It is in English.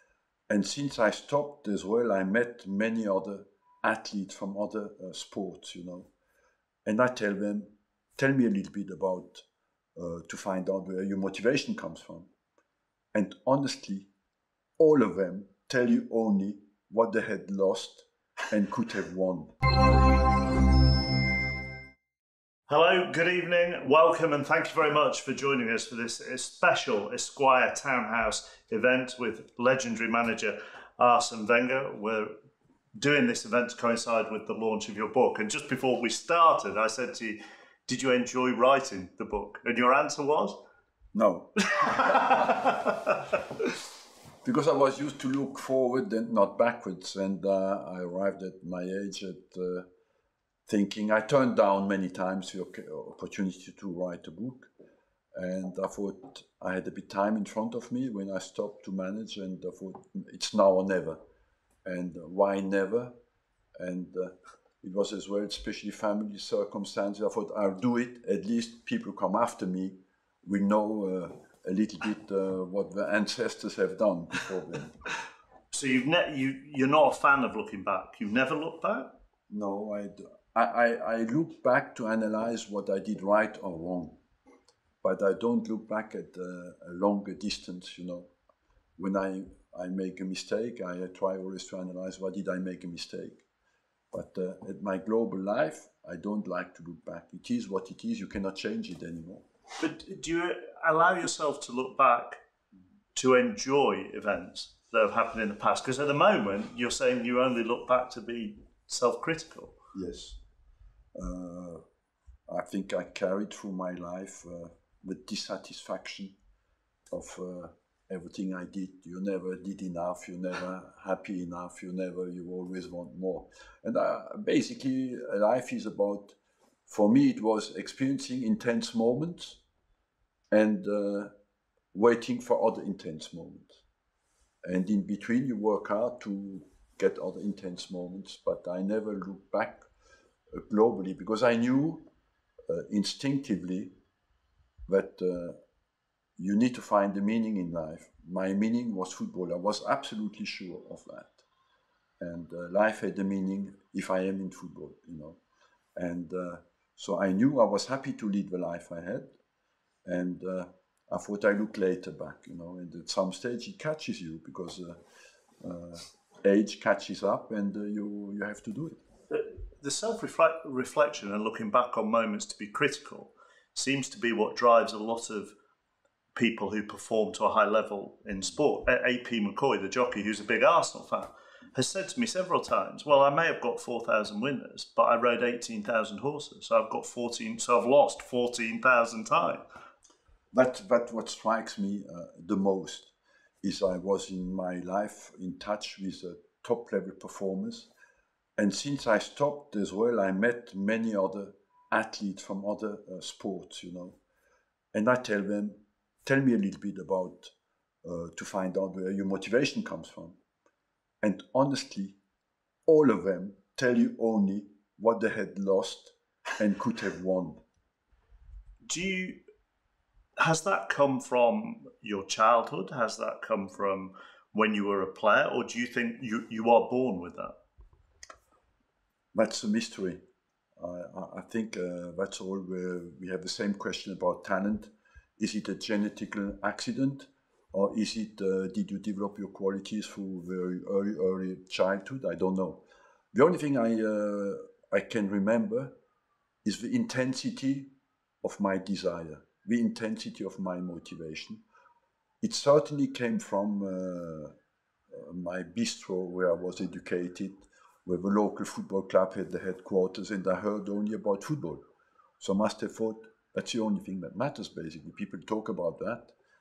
And since I stopped as well, I met many other athletes from other uh, sports, you know. And I tell them, tell me a little bit about uh, to find out where your motivation comes from. And honestly, all of them tell you only what they had lost and could have won. Hello, good evening, welcome, and thank you very much for joining us for this special Esquire Townhouse event with legendary manager Arsene Wenger. We're doing this event to coincide with the launch of your book. And just before we started, I said to you, Did you enjoy writing the book? And your answer was? No. because I was used to look forward and not backwards. And uh, I arrived at my age at uh, thinking, I turned down many times the opportunity to write a book. And I thought I had a bit time in front of me when I stopped to manage, and I thought it's now or never. And why never? And uh, it was as well, especially family circumstances. I thought I'll do it. At least people come after me we know uh, a little bit uh, what the ancestors have done before them. So you've ne- you you're not a fan of looking back. You've never looked back. No, I, I, I look back to analyze what I did right or wrong, but I don't look back at uh, a longer distance. You know, when I I make a mistake, I try always to analyze why did I make a mistake. But uh, at my global life, I don't like to look back. It is what it is. You cannot change it anymore. But do you allow yourself to look back to enjoy events that have happened in the past? Because at the moment, you're saying you only look back to be self critical. Yes. Uh, I think I carried through my life uh, with dissatisfaction of uh, everything I did. You never did enough. You're never happy enough. You never. You always want more. And uh, basically, life is about for me, it was experiencing intense moments and uh, waiting for other intense moments. And in between, you work hard to get other intense moments. But I never look back globally because I knew uh, instinctively that uh, you need to find the meaning in life. My meaning was football. I was absolutely sure of that. And uh, life had a meaning if I am in football, you know. And so I knew I was happy to lead the life I had, and I thought I look later back, you know, and at some stage it catches you because uh, uh, age catches up, and uh, you you have to do it. The, self reflection and looking back on moments to be critical seems to be what drives a lot of people who perform to a high level in sport. AP McCoy, the jockey, who's a big Arsenal fan, has said to me several times, "Well, I may have got four thousand winners, but I rode eighteen thousand horses, so I've got fourteen. So I've lost fourteen thousand times." But but what strikes me uh, the most is I was in my life in touch with uh, top level performers, and since I stopped as well, I met many other athletes from other uh, sports, you know, and I tell them, tell me a little bit about uh, to find out where your motivation comes from and honestly, all of them tell you only what they had lost and could have won. Do you has that come from your childhood? Has that come from when you were a player, or do you think you, you are born with that? That's a mystery. I, I think uh, that's all. we have the same question about talent. Is it a genetic accident? or is it uh, did you develop your qualities through very early early childhood i don't know the only thing i uh, i can remember is the intensity of my desire the intensity of my motivation it certainly came from uh, my bistro where i was educated where the local football club had the headquarters and i heard only about football so i must have thought that's the only thing that matters basically people talk about that